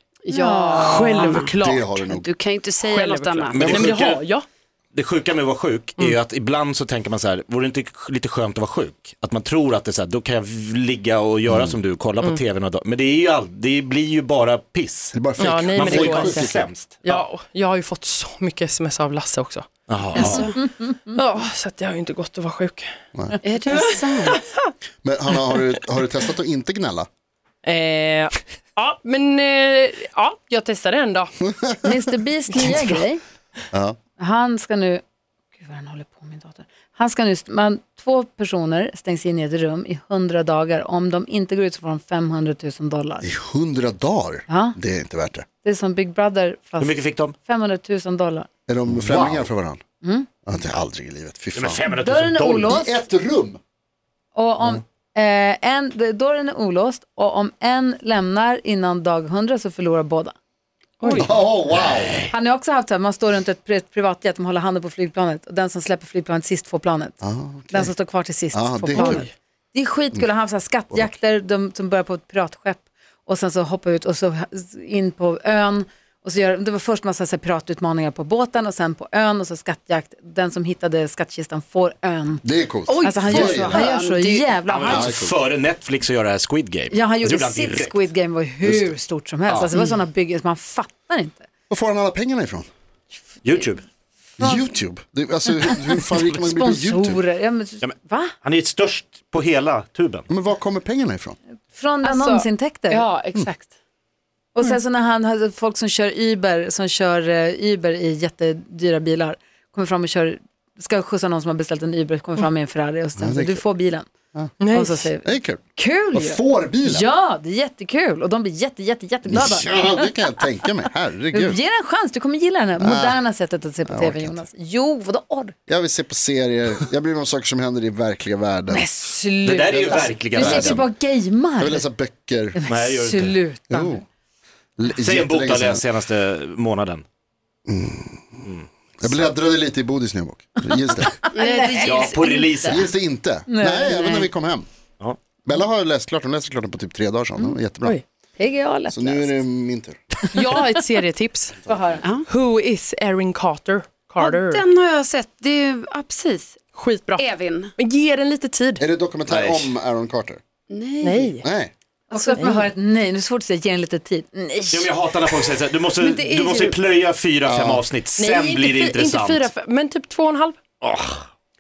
Ja, Självklart. Det har du nog. du kan ju inte säga något Självklart. annat. Men det, Men Nej, men det det sjuka- har jag. Det sjuka med att vara sjuk Mm. är ju att ibland så tänker man så här, vore det inte lite skönt att vara sjuk? Att man tror att det är så här, då kan jag v- ligga och göra Mm. som du, kolla på tv några dagar. Men det, är ju all, det blir ju bara piss. Det är bara fake. Ja, nej, man men det får ju går konstigt inte. sämst. Ja, och jag har ju fått så mycket sms av Lasse också. Jaha. Alltså- Ja, så att jag har ju inte gått att vara sjuk. Är det sant? Men Hanna, har du, har du testat att inte gnälla? Eh, ja, men eh, ja, jag testade en dag. Mr Beast nya grej. Han ska nu, gud vad han håller på med min dator. Han ska nu, man, två personer stängs in i ett rum i 100 dagar. Om de inte går ut så får de 500 000 dollar. I hundra dagar? Ja. Det är inte värt det. Det är som Big Brother Hur fast mycket fick de? 500 000 dollar. Är de främlingar för varandra? Mm. Ja, det är aldrig i livet. Fy Nej, men fan. 500 000 Dörren är dollar. olåst. I ett rum? Och om Mm. eh, en, d- dörren är olåst och om en lämnar innan dag 100 så förlorar båda. Oh, wow. Han har också haft så här, man står runt ett pri- privatjet, de håller handen på flygplanet och den som släpper flygplanet sist får planet. Den som står kvar till sist Ah, får det är planet. kul. Mm. Det är skitkul, han har haft så här skattjakter, de som börjar på ett piratskepp och sen så hoppar ut och så ha- in på ön. Och så gör, det var först massa så här piratutmaningar på båten och sen på ön och så skattjakt. Den som hittade skattkistan får ön. Det är coolt. Alltså han gör Oj. så, han gör så jävla... Han var Han, alltså före Netflix att göra det här Squid Game. ja, han gjorde han sitt direkt. Squid Game var ju hur stort som helst. Alltså, det var Mm. sådana byggen som man fattar inte. Var får han alla pengarna ifrån? YouTube. YouTube? Det, alltså, hur, hur fan rik man blir på YouTube? Sponsorer, ja, men, men- va? Han är ju störst på hela tuben. Men var kommer pengarna ifrån? Från Alltså, annonsintäkter. Ja, exakt. Och Mm. sen så när han hade folk som kör Uber, som kör eh, Uber i jättedyra bilar, kommer fram och kör, ska skjutsa någon som har beställt en Uber, kommer fram med en Ferrari och sen Ja, så, det är du kul. får bilen. Nej. Mm. Och så säger vi, Det är kul. kul Och ju! får bilen? Ja, det är jättekul och de blir jätte, jätte, jätteglada. Ja, det kan jag tänka mig. Herregud. Ge den en chans, du kommer gilla det här Ah. moderna sättet att se på orkar tv inte. Jonas. Jo, vadå? Orr. Jag vill se på serier. Jag bryr mig om saker som händer i verkliga världen. Sluta. Det där är ju verkliga Du sitter ju världen. bara och gamear. Jag vill läsa böcker. Nej, jag gör inte. det. Sluta. Jo. L- Säg en bok du jättelänge har sedan. läst senaste månaden. Jag bläddrade lite i Bodis nya bok. Gills det? Nej, det Ja, gills på releasen. Gills det inte? Nej, även när vi kom hem. Ja. Bella har Mm. läst klart, hon läste klart den på typ tre dagar sedan. Den var jättebra. PGA Så nu är det min tur. Jag har ett serietips. Ja. Who is Erin Carter? Carter. Den har jag sett. Det är ju, ja, precis. Skitbra. Evin. Men ge den lite tid. Är det dokumentär Nej. om Aaron Carter? Nej. Nej. Nej. Också att man hör ett nej, nu är det svårt att säga, ge en lite tid. Nej. Ja, men jag hatar när folk säger såhär, du måste, Men det är du måste ju- plöja fyra, fem avsnitt, sen inte blir det fy- intressant. Inte fyra, men typ två och en halv.